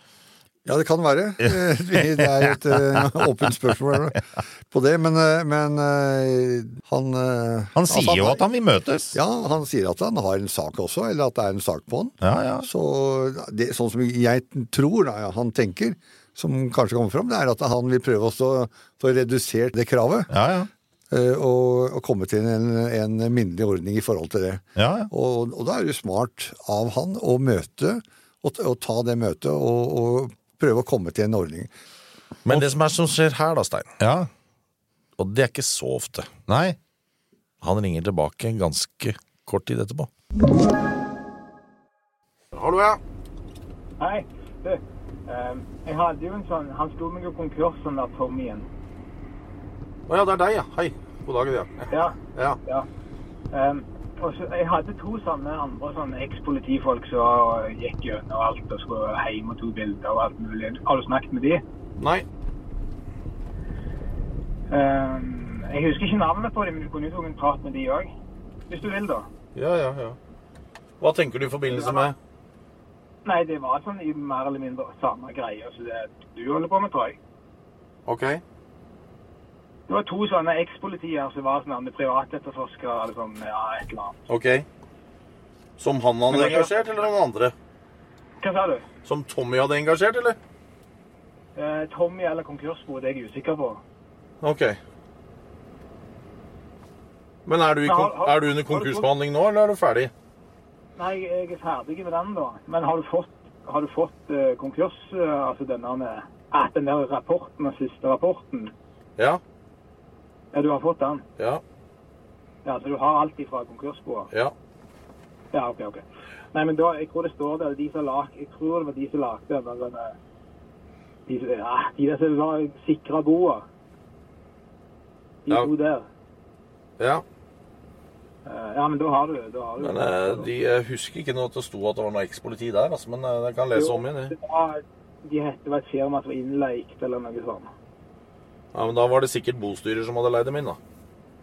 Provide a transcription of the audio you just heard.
Ja, det kan være. Eh, vi- Det er et eh, åpent spørsmål på det, men, eh, men eh, han eh, Han altså, sier jo at han vil møtes. Ja, han sier at han har en sak også, eller at det er en sak på han. Ja, ja. Så det, sånn som jeg tror da, ja, han tenker, som kanskje kommer fram, det er at han vil prøve også å få redusert det kravet, Ja, ja. eh, og, og komme til en, en minnelig ordning i forhold til det. ja, ja. Og, og da er det jo smart av han å møte, og, og ta det møtet, og, og prøve å komme til en ordning. Men det som er som skjer her, da, Stein, ja. og det er ikke så ofte Nei. Han ringer tilbake ganske kort tid etterpå. Hallo, ja. Hei, du. ehm, jeg hadde jo en sånn Han slo meg jo konkurs, den der Tommyen. Å ja, det er deg, ja. Hei. God dag, ja. Ja, ja. ja. Ehm, og så, jeg hadde to sånne andre sånne eks-politifolk som var- gikk gjennom alt og skulle hjem og tok bilder og alt mulig. Har du snakket med de? Nei. Ehm, jeg husker ikke navnet på dem, men du kunne jo tatt en prat med de òg. Hvis du vil, da. Ja, ja, ja. Hva tenker du i forbindelse med Nei, det var sånn i mer eller mindre samme greie som det du holder på med, tror jeg. OK. Det var to sånne eks-politier som var sånne privatetterforskere eller sånn, ja, et eller annet. OK. Som han hadde engasjert, eller noen andre? Hva sa du? Som Tommy hadde engasjert, eller? Eh, Tommy eller konkursbo, det er jeg usikker på. OK. Men er du, i kon er du under konkursbehandling nå, eller er du ferdig? Nei, jeg er ferdig med den, da. Men har du fått, har du fått eh, konkurs... eh, altså denne med at den der rapporten, den siste rapporten. Ja. Ja, du har fått den. Ja. Ja, så du har alt ifra konkursboet. Ja. Ja, OK, OK. Nei, men da, jeg tror det står der de som lag, Jeg tror det var de som lagde den der denne De, som- ja, de der som var sikra boa. De Ja. to der. ja. Eh, ja, men da har du da har du Men eh, de, jeg husker ikke noe at det sto at det var noe ekspoliti der, altså, men eh, jeg kan lese om igjen. jeg. Det var, de het, det var et firma som var innleikt eller noe sånt. Ja, men Da var det sikkert bostyrer som hadde leid dem inn, da.